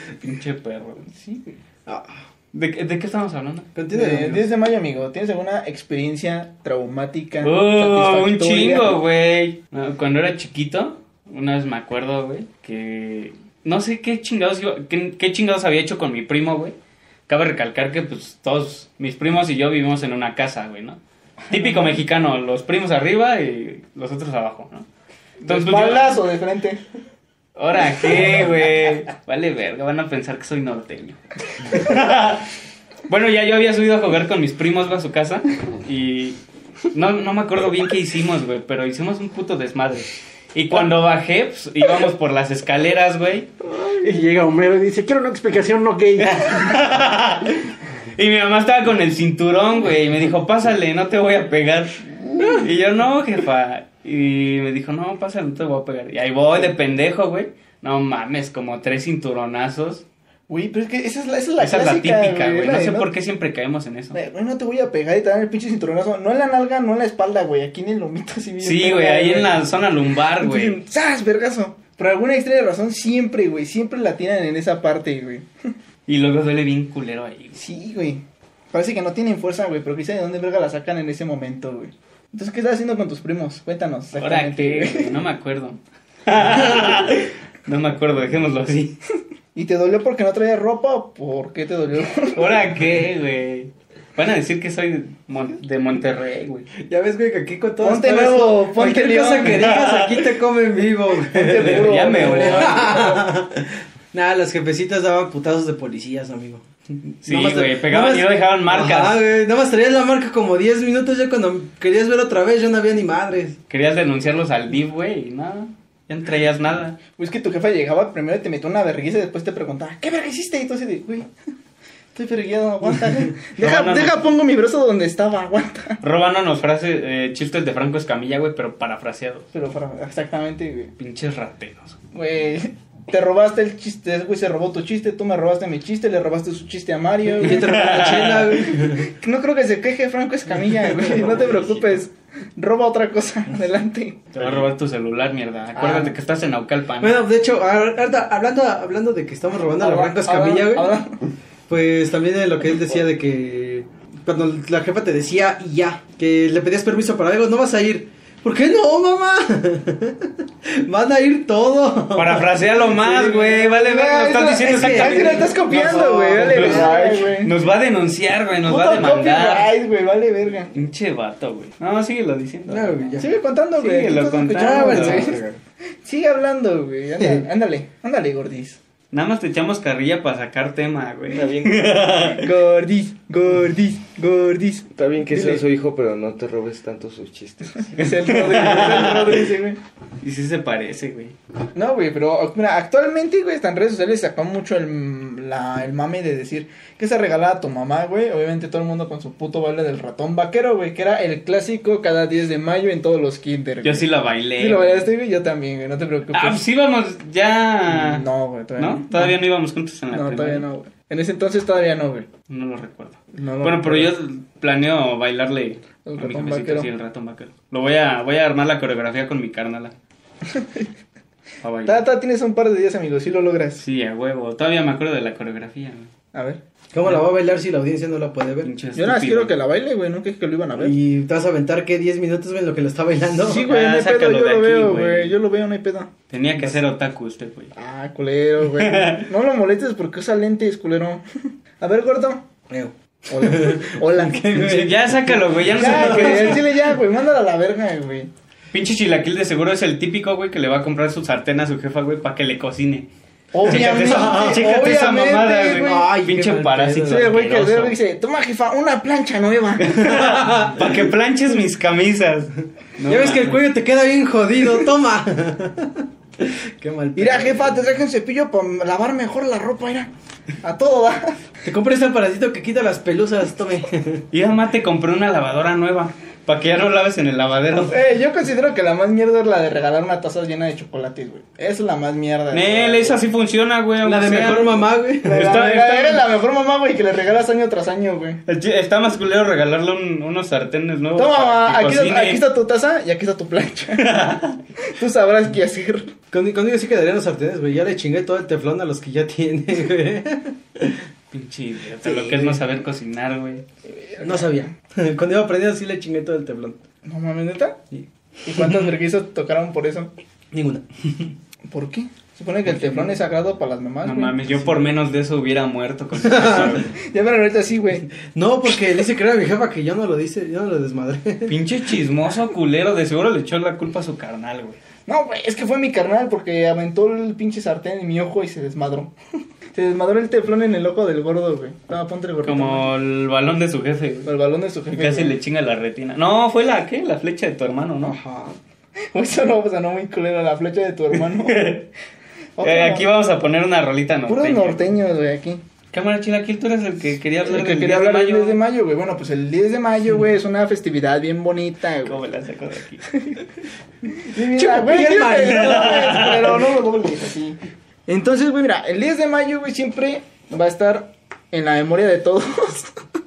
Pinche perro. Sí, güey. Ah, ¿De, qué- de qué estamos hablando? continúa, Eh, amigo. 10 de mayo, amigo. ¿Tienes alguna experiencia traumática? Oh, un satisfactoria? chingo, güey. No, Cuando era chiquito, una vez me acuerdo, güey, que no sé qué chingados iba- qué, qué chingados había hecho con mi primo, güey. Cabe recalcar que pues todos mis primos y yo vivimos en una casa, güey, ¿no? Típico mexicano, los primos arriba y los otros abajo, ¿no? ¿De Entonces, pues, yo- espaldas o de frente? ¿Ahora qué, güey? Vale, verga, van a pensar que soy norteño. bueno, ya yo había subido a jugar con mis primos güey, a su casa y no, no me acuerdo bien qué hicimos, güey, pero hicimos un puto desmadre. Y cuando bajé, pues, íbamos por las escaleras, güey, Y llega Homero y dice, quiero una explicación no gay. y mi mamá estaba con el cinturón, güey, y me dijo, pásale, no te voy a pegar. Y yo, no, jefa. Y me dijo, no, pásale, no te voy a pegar. Y ahí voy de pendejo, güey. No mames, como tres cinturonazos. Güey, pero es que esa es la, esa es la Esa clásica, es la típica, güey. No la de Eh, sé por qué siempre caemos en eso. Güey, no te voy a pegar y te dan el pinche cinturonazo. No en la nalga, no en la espalda, güey. Aquí en el lomito, así bien Sí, verga, güey, ahí en la zona lumbar, güey. ¡Sas, vergazo! Por alguna extraña razón, siempre, güey. Siempre la tiran en esa parte, güey. Y luego duele bien culero ahí. güey. Sí, güey. Parece que no tienen fuerza, güey. Pero quizá de dónde verga la sacan en ese momento, güey. Entonces, ¿qué estás haciendo con tus primos? Cuéntanos. Ahora exactamente, que güey. no me acuerdo. No me acuerdo, dejémoslo así. ¿Y te dolió porque no traías ropa o por qué te dolió? Ahora qué, güey. Van a decir que soy de Mon- de Monterrey, güey. Ya ves, güey, que aquí con todo Ponte nuevo, ponte Cualquier cosa león. que digas, aquí te comen vivo, güey. duro, Ya me voy. güey. Nada, las jefecitas daban putazos de policías, amigo. Sí, Nada más te- güey, pegaban nada y más- no dejaban Ajá, marcas. güey, nada más traías la marca como 10 minutos. Ya cuando querías ver otra vez, ya no había ni madres. Querías denunciarlos al DIF, güey, y nada. Ya no traías nada. Pues que tu jefa llegaba primero y te metió una vergüenza y después te preguntaba, ¿qué verga hiciste? Y tú así de, güey, estoy verguiado, aguanta. güey. Deja, No, no, no. deja pongo mi brazo donde estaba, aguanta. Robándonos frases, eh, chistes de Franco Escamilla, güey, pero parafraseados. Pero para- exactamente, güey. Pinches rateros. Güey, te robaste el chiste, güey, se robó tu chiste, tú me robaste mi chiste, le robaste su chiste a Mario. Y yo güey. te robé la chela, güey. No creo que se queje Franco Escamilla, güey, no te preocupes. Roba otra cosa, adelante. Te va a robar tu celular, mierda. Acuérdate Ah. que estás en Aucalpan. Bueno, de hecho, ahor- ahorita, hablando, hablando de que estamos robando a la Franco Escamilla, güey. Ahora- Pues también de lo que él decía de que cuando la jefa te decía y ya, que le pedías permiso para algo, no vas a ir. ¿Por qué no, mamá? Van a ir todo. Parafrasealo más, güey. Vale, Güey, vale. Lo estás eso- diciendo es que- Ay, exactamente. si lo estás copiando, güey, vale, Nos- verga, güey. Nos va a denunciar, güey. Nos va a Puto demandar. copyright, güey, vale verga. Pinche vato, güey. No, síguelo diciendo. No, güey, ya. Sigue contando, güey. Síguelo Estás contando, escuchando, güey. güey. Sigue hablando, güey. Ándale, ándale, ándale, gordis. Nada más te echamos carrilla para sacar tema, güey. Está bien, está Gordis, gordis, gordis. bien que sea Dile. su hijo, pero no te robes tanto sus chistes. Es el Rodri, es el Rodri ese, güey. Y sí se parece, güey. No, güey, pero mira, actualmente, güey, hasta en redes sociales sacó mucho el, la- el mame de decir que se regalaba a tu mamá, güey. Obviamente todo el mundo con su puto baile del ratón vaquero, güey, que era el clásico cada 10 de mayo en todos los kinder. Yo güey. sí la bailé. Sí lo güey. bailaste, güey, yo también, güey, no te preocupes. Ah, pues íbamos ya. No, güey, todavía ¿No? Todavía no íbamos juntos en la No, todavía primaria. no, güey. En ese entonces todavía no, güey. No lo recuerdo. No lo bueno, pero yo recuerdo. planeo bailarle El a mi ratón jefecito, vaquero. sí, el ratón vaquero. Lo voy a, voy a armar la coreografía con mi carnala. Pa' bailar. Tata, tienes un par de días, amigos, si lo logras. Sí, a huevo. Todavía me acuerdo de la coreografía. güey. A ver. ¿Cómo la va a bailar si la audiencia no la puede ver? Pinche Yo nada más estúpido. quiero que la baile, güey, nunca dije que lo iban a ver. Y te vas a aventar que 10 minutos en lo que lo está bailando. Sí, güey, Ah, no hay pedo, sácalo yo de lo aquí, veo, güey. güey, yo lo veo, no hay pedo. Tenía que ser otaku usted, güey. Ah, culero, güey. No lo molestes porque usa lentes, culero. A ver, gordo. Creo. Hola. Hola. Sí, Ya sácalo, güey. Ya no Ya, sé por güey, qué. al chile ya, güey, mándala a la verga, güey. Pinche chilaquil de seguro es el típico, güey, que le va a comprar su sartén a su jefa, güey, para que le cocine. Chécate esa, chécate esa obviamente, mamada, güey. güey. Ay, qué pinche mal parásito. pedo. Sí, güey, que asqueroso. luego dice, toma jefa, una plancha nueva. Para que planches mis camisas. No ya ves que el mames. cuello te queda bien jodido, toma. Qué mal. pedo. Mira, jefa, te traje un cepillo para lavar mejor la ropa, mira. A todo da. Te compré este aparatito que quita las pelusas, tome. Y además te compré una lavadora nueva. Para que ya no laves en el lavadero. Eh, yo considero que la más mierda es la de regalar una taza llena de chocolates, güey. Es la más mierda. Nel, güey. esa sí funciona, güey. La aunque de sea. mejor mamá, güey. La- Está- la- está- Eres la mejor mamá, güey, que le regalas año tras año, güey. Está más culero regalarle un- unos sartenes nuevos. Toma, para mamá, que aquí, cocine. aquí está tu taza y aquí está tu plancha. Tú sabrás qué hacer. Con- Conmigo sí quedarían los sartenes, güey. Ya le chingué todo el teflón a los que ya tiene, güey. Pinche idiota, lo que es no saber cocinar, güey. No sabía. Cuando iba aprendiendo sí le chingué todo el teflón. No mames, neta. Sí. ¿Y cuántas vergüenzas te tocaron por eso? Ninguna. ¿Por qué? Supone que el teflón es sagrado para las mamás. No güey. mames, yo por menos de eso hubiera muerto con eso, güey. Ya me ahorita sí, güey. No, porque le hice creer a mi jefa que yo no lo dice, yo no lo desmadré. Pinche chismoso culero, de seguro le echó la culpa a su carnal, güey. No, güey, es que fue mi carnal porque aventó el pinche sartén en mi ojo y se desmadró. Se desmadró el teflón en el ojo del gordo, güey. Estaba ponte el gorrito. Como el balón de su jefe, güey. güey. O el balón de su Que jefe. Casi güey. le chinga la retina. No, fue la, ¿qué? La flecha de tu hermano, ¿no? Ajá. Güey, Eso no, pues no muy culero, la flecha de tu hermano. Ojo, Eh, aquí no. vamos a poner una rolita norteña. Puros norteños, güey, aquí. Cámara Chilaquil, tú eres el que quería hablar El que del 10 quería de hablar del mayo. 10 de mayo, güey. Bueno, pues el 10 de mayo, güey, es una festividad bien bonita, ¿Cómo güey. me la saco de aquí? Sí, mira, Chupo, güey, pilla el quiero que marido. lo hagas, Pero no lo dobles así. Entonces, güey, mira, el 10 de mayo, güey, siempre va a estar en la memoria de todos.